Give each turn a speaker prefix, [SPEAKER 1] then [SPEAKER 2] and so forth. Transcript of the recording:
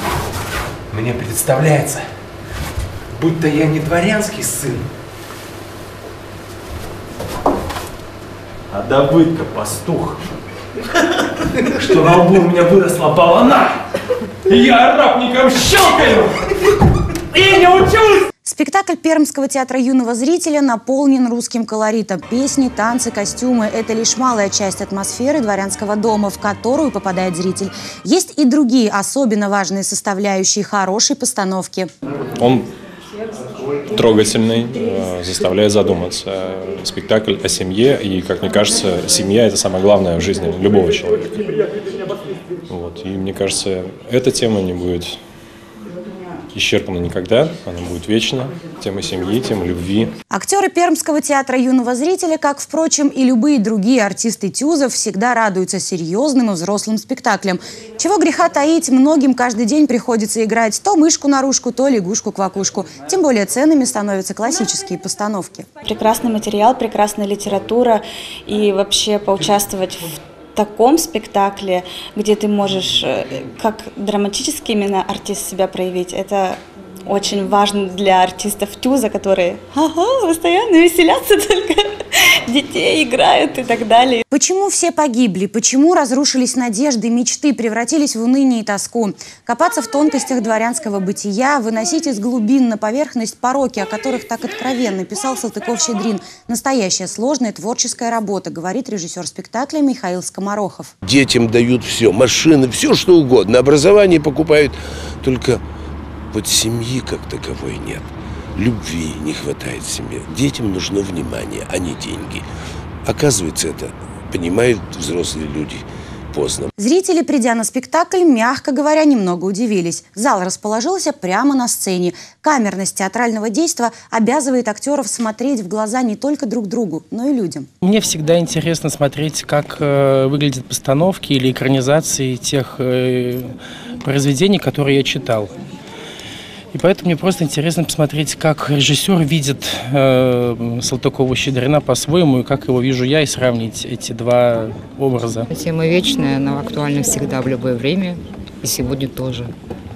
[SPEAKER 1] Мне представляется, будто я не дворянский сын, а Давыдка пастух. Что на лбу у меня выросла балана, и я арабником щелкаю и не учусь!
[SPEAKER 2] Спектакль Пермского театра юного зрителя наполнен русским колоритом. Песни, танцы, костюмы – это лишь малая часть атмосферы дворянского дома, в которую попадает зритель. Есть и другие особенно важные составляющие хорошей постановки.
[SPEAKER 3] Он трогательный, э, заставляет задуматься. Спектакль о семье, и, как мне кажется, семья – это самое главное в жизни любого человека. Вот. И мне кажется, эта тема не будет исчерпана никогда, она будет вечна. Тема семьи, тема любви.
[SPEAKER 2] Актеры Пермского театра юного зрителя, как, впрочем, и любые другие артисты Тюзов, всегда радуются серьезным и взрослым спектаклям. Чего греха таить, многим каждый день приходится играть то мышку-наружку, то лягушку-квакушку. Тем более ценными становятся классические постановки.
[SPEAKER 4] Прекрасный материал, прекрасная литература и вообще поучаствовать в таком спектакле, где ты можешь э, как драматический именно артист себя проявить, это очень важно для артистов Тюза, которые ага, постоянно веселятся только, детей играют и так далее.
[SPEAKER 2] Почему все погибли? Почему разрушились надежды, мечты, превратились в уныние и тоску? Копаться в тонкостях дворянского бытия, выносить из глубин на поверхность пороки, о которых так откровенно писал Салтыков-Щедрин. Настоящая сложная творческая работа, говорит режиссер спектакля Михаил Скоморохов.
[SPEAKER 5] Детям дают все, машины, все что угодно, образование покупают, только вот семьи как таковой нет. Любви не хватает в семье. Детям нужно внимание, а не деньги. Оказывается, это понимают взрослые люди поздно.
[SPEAKER 2] Зрители, придя на спектакль, мягко говоря, немного удивились. Зал расположился прямо на сцене. Камерность театрального действия обязывает актеров смотреть в глаза не только друг другу, но и людям.
[SPEAKER 6] Мне всегда интересно смотреть, как э, выглядят постановки или экранизации тех э, произведений, которые я читал. И поэтому мне просто интересно посмотреть, как режиссер видит э, Салтыкова-Щедрина по-своему, и как его вижу я, и сравнить эти два образа.
[SPEAKER 7] Тема вечная, она актуальна всегда, в любое время, и сегодня тоже.